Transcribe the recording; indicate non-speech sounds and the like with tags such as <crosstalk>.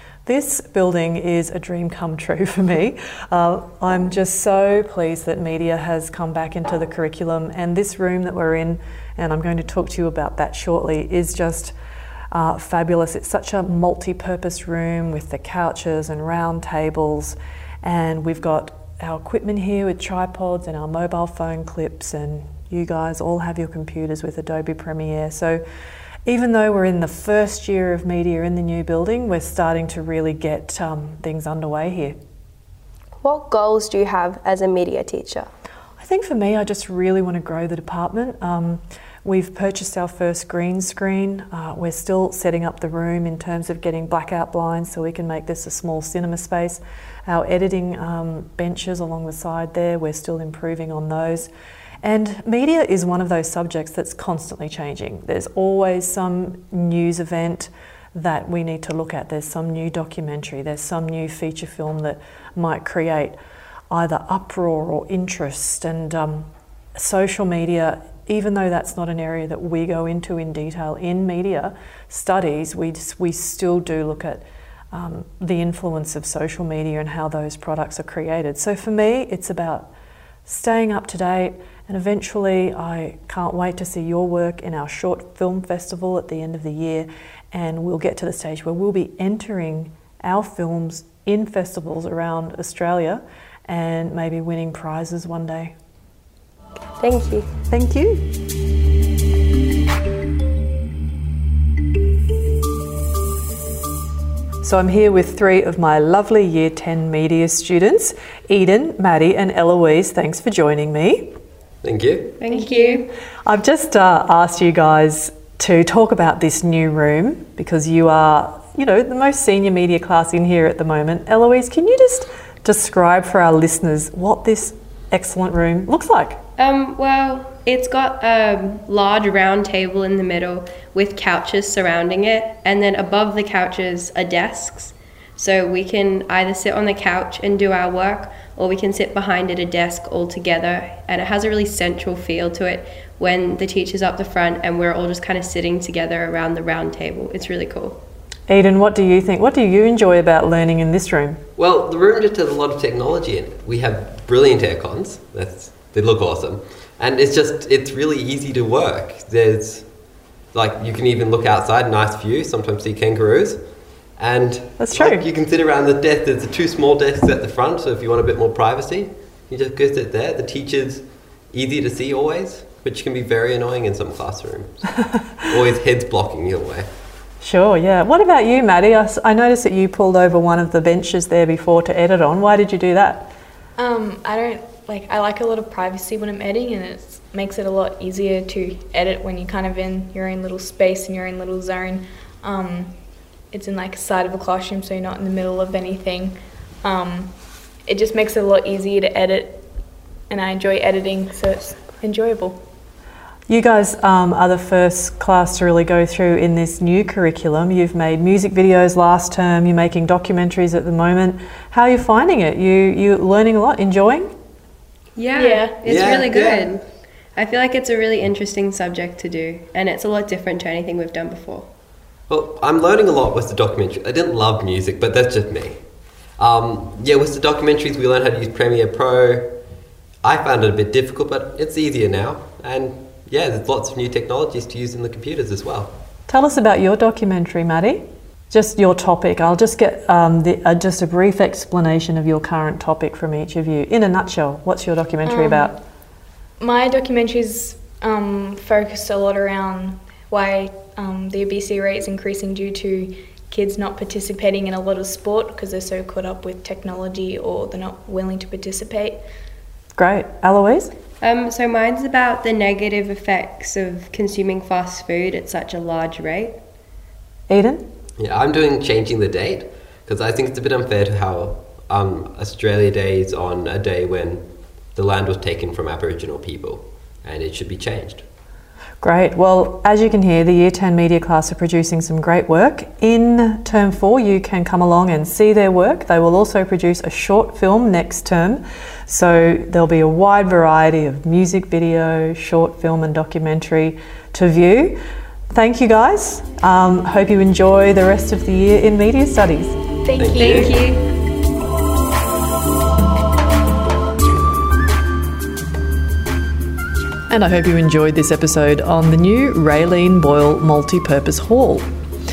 This building is a dream come true <laughs> for me. Uh, I'm just so pleased that media has come back into the curriculum, and this room that we're in, and I'm going to talk to you about that shortly, is just uh, fabulous. It's such a multi purpose room with the couches and round tables, and we've got our equipment here with tripods and our mobile phone clips, and you guys all have your computers with Adobe Premiere. So even though we're in the first year of media in the new building, we're starting to really get um, things underway here. What goals do you have as a media teacher? I think for me, I just really want to grow the department. Um, we've purchased our first green screen. Uh, we're still setting up the room in terms of getting blackout blinds so we can make this a small cinema space. Our editing um, benches along the side there, we're still improving on those. And media is one of those subjects that's constantly changing. There's always some news event that we need to look at. There's some new documentary, there's some new feature film that might create either uproar or interest. And um, social media, even though that's not an area that we go into in detail in media studies, we, we still do look at um, the influence of social media and how those products are created. So for me, it's about staying up to date and eventually, I can't wait to see your work in our short film festival at the end of the year. And we'll get to the stage where we'll be entering our films in festivals around Australia and maybe winning prizes one day. Thank you. Thank you. So I'm here with three of my lovely Year 10 media students Eden, Maddie, and Eloise. Thanks for joining me. Thank you. Thank you. I've just uh, asked you guys to talk about this new room because you are, you know, the most senior media class in here at the moment. Eloise, can you just describe for our listeners what this excellent room looks like? Um, well, it's got a large round table in the middle with couches surrounding it, and then above the couches are desks. So we can either sit on the couch and do our work, or we can sit behind at a desk all together. And it has a really central feel to it when the teacher's up the front and we're all just kind of sitting together around the round table. It's really cool. Eden, what do you think? What do you enjoy about learning in this room? Well, the room just has a lot of technology in it. We have brilliant aircons. That's they look awesome, and it's just it's really easy to work. There's like you can even look outside, nice view. Sometimes see kangaroos, and That's true. like, you can sit around the desk. There's the two small desks at the front, so if you want a bit more privacy, you just go sit there. The teacher's easy to see always, which can be very annoying in some classrooms. <laughs> always heads blocking your way. Sure, yeah. What about you, Maddie? I noticed that you pulled over one of the benches there before to edit on. Why did you do that? Um, I don't like. I like a lot of privacy when I'm editing, and it makes it a lot easier to edit when you're kind of in your own little space and your own little zone. Um, it's in like a side of a classroom, so you're not in the middle of anything. Um, it just makes it a lot easier to edit, and I enjoy editing, so it's enjoyable. You guys um, are the first class to really go through in this new curriculum. You've made music videos last term. You're making documentaries at the moment. How are you finding it? You you learning a lot, enjoying? Yeah, Yeah. it's Yeah, really yeah. good. I feel like it's a really interesting subject to do, and it's a lot different to anything we've done before. Well, I'm learning a lot with the documentary. I didn't love music, but that's just me. Um, yeah, with the documentaries, we learned how to use Premiere Pro. I found it a bit difficult, but it's easier now. And yeah, there's lots of new technologies to use in the computers as well. Tell us about your documentary, Maddie. Just your topic. I'll just get um, the, uh, just a brief explanation of your current topic from each of you. In a nutshell, what's your documentary Um, about? My documentaries um, focus a lot around why um, the obesity rate is increasing due to kids not participating in a lot of sport because they're so caught up with technology or they're not willing to participate. Great. Eloise? Um, so mine's about the negative effects of consuming fast food at such a large rate. Eden? Yeah, I'm doing changing the date because I think it's a bit unfair to how um, Australia Day is on a day when the land was taken from Aboriginal people, and it should be changed. Great. Well, as you can hear, the Year 10 media class are producing some great work. In term four, you can come along and see their work. They will also produce a short film next term. So there'll be a wide variety of music video, short film, and documentary to view. Thank you guys. Um, hope you enjoy the rest of the year in media studies. Thank, Thank you. you. And I hope you enjoyed this episode on the new Raelene Boyle Multi-Purpose Hall.